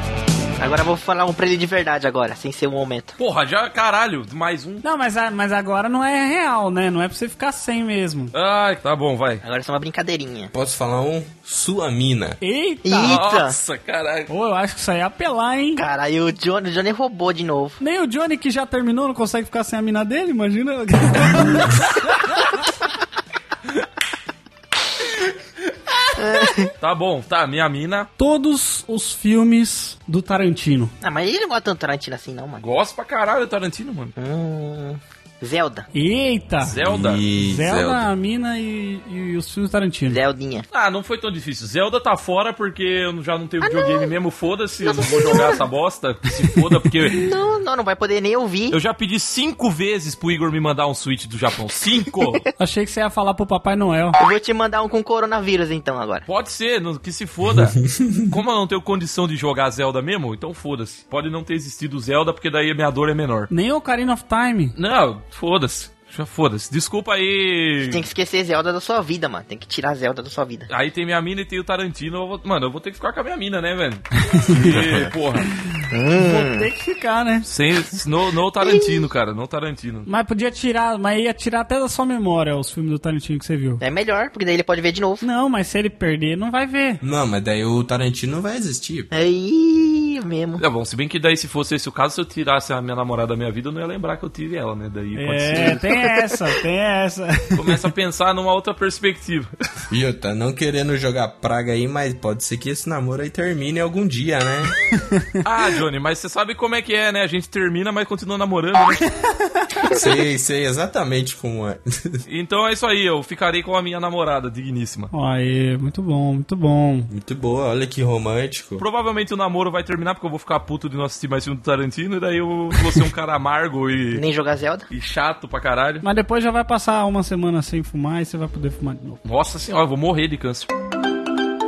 Agora eu vou falar um pra ele de verdade agora, sem ser um momento. Porra, já caralho, mais um. Não, mas, a- mas agora não é real, né? Não é pra você ficar sem mesmo. Ai, tá bom, vai. Agora é só uma brincadeirinha. Posso falar um? Sua mina. Eita! Ih. Eita. Nossa, caralho. Pô, eu acho que isso aí é apelar, hein? Caralho, o Johnny, o Johnny roubou de novo. Nem o Johnny que já terminou não consegue ficar sem a mina dele, imagina. Tá bom, tá, minha mina. Todos os filmes do Tarantino. Ah, mas ele não gosta tanto de Tarantino assim, não, mano. Gosto pra caralho do Tarantino, mano. Hum. Zelda. Eita! Zelda. Ih, Zelda, Zelda. a mina e, e os filmes do Tarantino. Zeldinha. Ah, não foi tão difícil. Zelda tá fora porque eu já não tenho videogame mesmo, foda-se, eu não vou jogar essa bosta, que se foda, porque Não, não, não vai poder nem ouvir. eu já pedi cinco vezes pro Igor me mandar um Switch do Japão. Cinco? Achei que você ia falar pro Papai Noel. Eu vou te mandar um com coronavírus então agora. Pode ser, não- que se foda. Como eu não tenho condição de jogar Zelda mesmo, então foda-se. Pode não ter existido Zelda, porque daí a minha dor é menor. Nem o Ocarina of Time. Não, foda-se. Já foda-se. Desculpa aí. Tem que esquecer Zelda da sua vida, mano. Tem que tirar Zelda da sua vida. Aí tem minha mina e tem o Tarantino. eu vou- Mano, eu vou ter que ficar com a minha mina, né, velho? Porque, porra. Tem que ficar, né? Sem, no, no Tarantino, cara. No Tarantino. Mas podia tirar, mas ia tirar até da sua memória os filmes do Tarantino que você viu. É melhor, porque daí ele pode ver de novo. Não, mas se ele perder, não vai ver. Não, mas daí o Tarantino não vai existir. Aí É, mesmo. É bom, se bem que daí se fosse esse o caso, se eu tirasse a minha namorada da minha vida, eu não ia lembrar que eu tive ela, né? Daí pode É, ser. tem essa, tem essa. Começa a pensar numa outra perspectiva. E eu tá não querendo jogar praga aí, mas pode ser que esse namoro aí termine algum dia, né? Ah, Johnny, mas você sabe como é que é, né? A gente termina, mas continua namorando, né? sei, sei exatamente como é. Então é isso aí, eu ficarei com a minha namorada, digníssima. Ó, Aí, muito bom, muito bom. Muito boa, olha que romântico. Provavelmente o namoro vai terminar treinar porque eu vou ficar puto de não assistir mais filme do Tarantino e daí eu vou ser um cara amargo e, Nem jogar Zelda. e chato pra caralho. Mas depois já vai passar uma semana sem fumar e você vai poder fumar de novo. Nossa senhora, eu vou morrer de câncer.